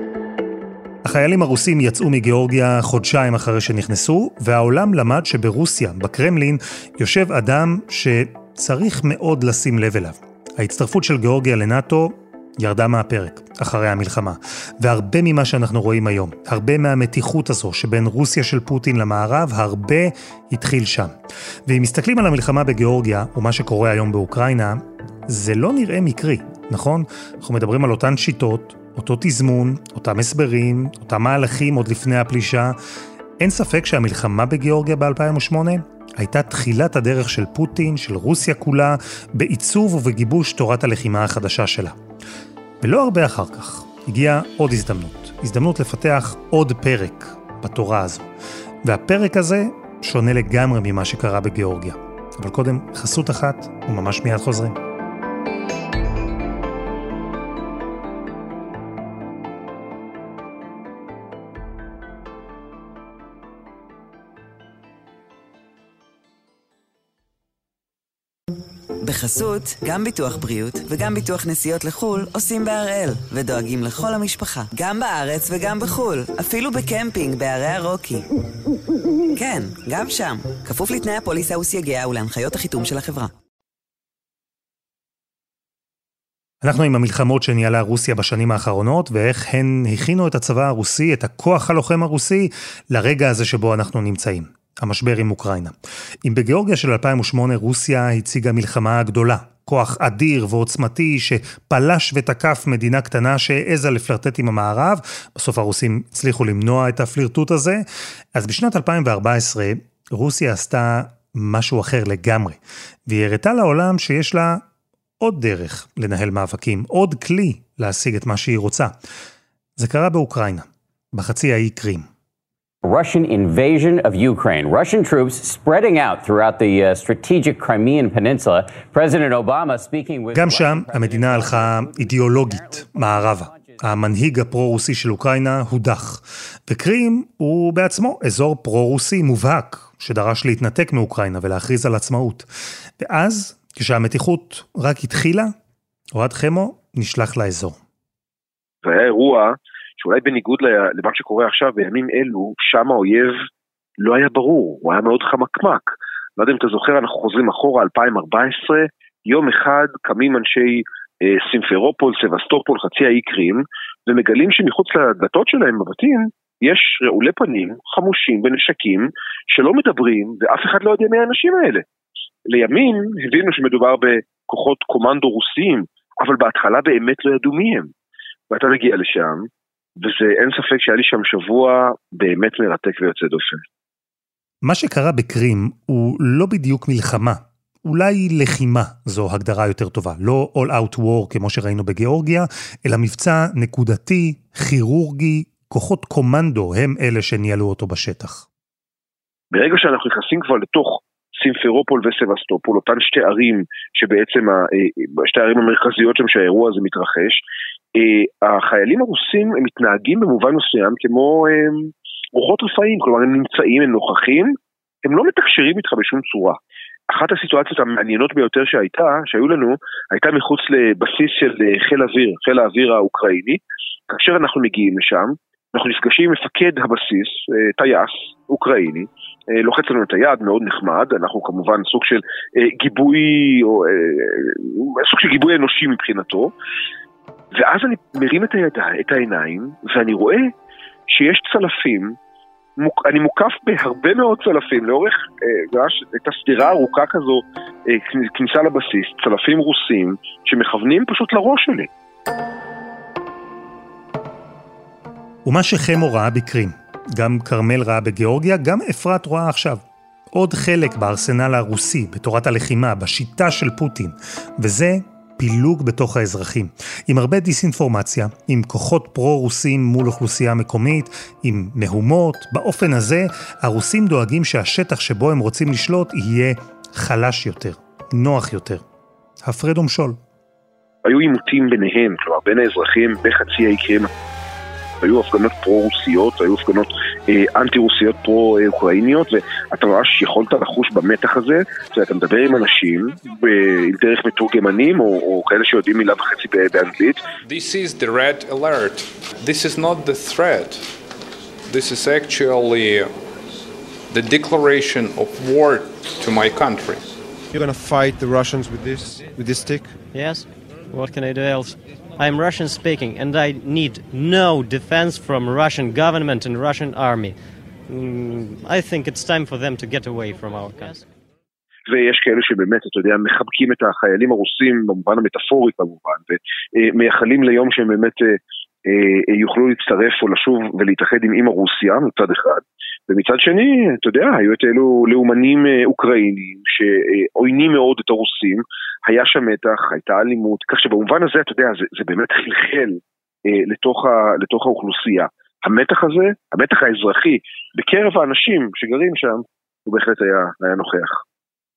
החיילים הרוסים יצאו מגיאורגיה חודשיים אחרי שנכנסו, והעולם למד שברוסיה, בקרמלין, יושב אדם שצריך מאוד לשים לב אליו. ההצטרפות של גיאורגיה לנאט"ו ירדה מהפרק אחרי המלחמה. והרבה ממה שאנחנו רואים היום, הרבה מהמתיחות הזו שבין רוסיה של פוטין למערב, הרבה התחיל שם. ואם מסתכלים על המלחמה בגיאורגיה, ומה שקורה היום באוקראינה, זה לא נראה מקרי, נכון? אנחנו מדברים על אותן שיטות, אותו תזמון, אותם הסברים, אותם מהלכים עוד לפני הפלישה. אין ספק שהמלחמה בגיאורגיה ב-2008 הייתה תחילת הדרך של פוטין, של רוסיה כולה, בעיצוב ובגיבוש תורת הלחימה החדשה שלה. ולא הרבה אחר כך הגיעה עוד הזדמנות, הזדמנות לפתח עוד פרק בתורה הזו. והפרק הזה שונה לגמרי ממה שקרה בגיאורגיה. אבל קודם, חסות אחת, וממש מיד חוזרים. בחסות, גם ביטוח בריאות וגם ביטוח נסיעות לחו"ל עושים בהראל, ודואגים לכל המשפחה, גם בארץ וגם בחו"ל, אפילו בקמפינג בערי הרוקי. כן, גם שם, כפוף לתנאי הפוליסה וסייגיה ולהנחיות החיתום של החברה. אנחנו עם המלחמות שניהלה רוסיה בשנים האחרונות, ואיך הן הכינו את הצבא הרוסי, את הכוח הלוחם הרוסי, לרגע הזה שבו אנחנו נמצאים. המשבר עם אוקראינה. אם בגיאורגיה של 2008 רוסיה הציגה מלחמה גדולה, כוח אדיר ועוצמתי שפלש ותקף מדינה קטנה שהעזה לפלרטט עם המערב. בסוף הרוסים הצליחו למנוע את הפלירטוט הזה. אז בשנת 2014 רוסיה עשתה משהו אחר לגמרי, והיא הראתה לעולם שיש לה עוד דרך לנהל מאבקים, עוד כלי להשיג את מה שהיא רוצה. זה קרה באוקראינה, בחצי האי קרים. Russian invasion of Ukraine. Russian troops spreading out throughout the uh, strategic Crimean Peninsula. President Obama speaking with... גם שם המדינה הלכה אידיאולוגית, מערבה. המנהיג הפרו-רוסי של אוקראינה הודח. וקרים הוא בעצמו אזור פרו-רוסי מובהק, שדרש להתנתק מאוקראינה ולהכריז על עצמאות. ואז, כשהמתיחות רק התחילה, אוהד חמו נשלח לאזור. זה היה אירוע שאולי בניגוד למה שקורה עכשיו בימים אלו, שם האויב לא היה ברור, הוא היה מאוד חמקמק. לא יודע אם אתה זוכר, אנחנו חוזרים אחורה, 2014, יום אחד קמים אנשי אה, סימפרופול, סבסטופול, חצי האי קרים, ומגלים שמחוץ לדלתות שלהם בבתים, יש רעולי פנים חמושים בנשקים שלא מדברים, ואף אחד לא יודע מי האנשים האלה. לימים הבינו שמדובר בכוחות קומנדו רוסיים, אבל בהתחלה באמת לא ידעו מי הם. ואתה מגיע לשם, וזה אין ספק שהיה לי שם שבוע באמת מרתק ויוצא דופן. מה שקרה בקרים הוא לא בדיוק מלחמה, אולי לחימה זו הגדרה יותר טובה, לא all out war כמו שראינו בגיאורגיה, אלא מבצע נקודתי, כירורגי, כוחות קומנדו הם אלה שניהלו אותו בשטח. ברגע שאנחנו נכנסים כבר לתוך סימפרופול וסבסטופול, אותן שתי ערים שבעצם, אה, שתי הערים המרכזיות שם שהאירוע הזה מתרחש, החיילים הרוסים הם מתנהגים במובן מסוים כמו אה, רוחות רפאים, כלומר הם נמצאים, הם נוכחים, הם לא מתקשרים איתך בשום צורה. אחת הסיטואציות המעניינות ביותר שהייתה, שהיו לנו, הייתה מחוץ לבסיס של חיל אוויר, חיל האוויר האוקראיני. כאשר אנחנו מגיעים לשם, אנחנו נפגשים עם מפקד הבסיס, טייס אוקראיני, לוחץ לנו את היד, מאוד נחמד, אנחנו כמובן סוג של גיבוי, או סוג של גיבוי אנושי מבחינתו. ואז אני מרים את הידיים, את העיניים, ואני רואה שיש צלפים, מוק, אני מוקף בהרבה מאוד צלפים, לאורך, אה, הייתה סתירה ארוכה כזו, אה, כניסה לבסיס, צלפים רוסים, שמכוונים פשוט לראש שלי. ומה שחמו ראה בקרים, גם כרמל ראה בגיאורגיה, גם אפרת רואה עכשיו. עוד חלק בארסנל הרוסי, בתורת הלחימה, בשיטה של פוטין, וזה פילוג בתוך האזרחים, עם הרבה דיסאינפורמציה, עם כוחות פרו-רוסים מול אוכלוסייה מקומית, עם מהומות. באופן הזה, הרוסים דואגים שהשטח שבו הם רוצים לשלוט יהיה חלש יותר, נוח יותר. הפרד ומשול. היו עימותים ביניהם, כלומר בין האזרחים בחצי האי קרים היו הפגנות פרו-רוסיות, היו הפגנות אה, אנטי-רוסיות פרו-אוקראיניות, ואתה ממש יכולת לחוש במתח הזה, ואתה מדבר עם אנשים ב- דרך מתורגמנים, או, או כאלה שיודעים מילה וחצי באנגלית. This is the red alert. This is not the threat. This is actually the declaration of war to my country. You're gonna fight the Russians with this, with this stick? Yes. What can I do else? I'm Russian speaking and I need no defense from Russian government and Russian army. Mm, I think it's time for them to get away from our country. ויש כאלה שבאמת, אתה יודע, מחבקים את החיילים הרוסים במובן המטאפורי כמובן, ומייחלים ליום שהם באמת יוכלו להצטרף או לשוב ולהתאחד עם אימא רוסיה מצד אחד, ומצד שני, אתה יודע, היו את אלו לאומנים אוקראינים שעוינים מאוד את הרוסים, היה שם מתח, הייתה אלימות, כך שבמובן הזה, אתה יודע, זה, זה באמת חלחל אה, לתוך, ה, לתוך האוכלוסייה. המתח הזה, המתח האזרחי, בקרב האנשים שגרים שם, הוא בהחלט היה, היה נוכח.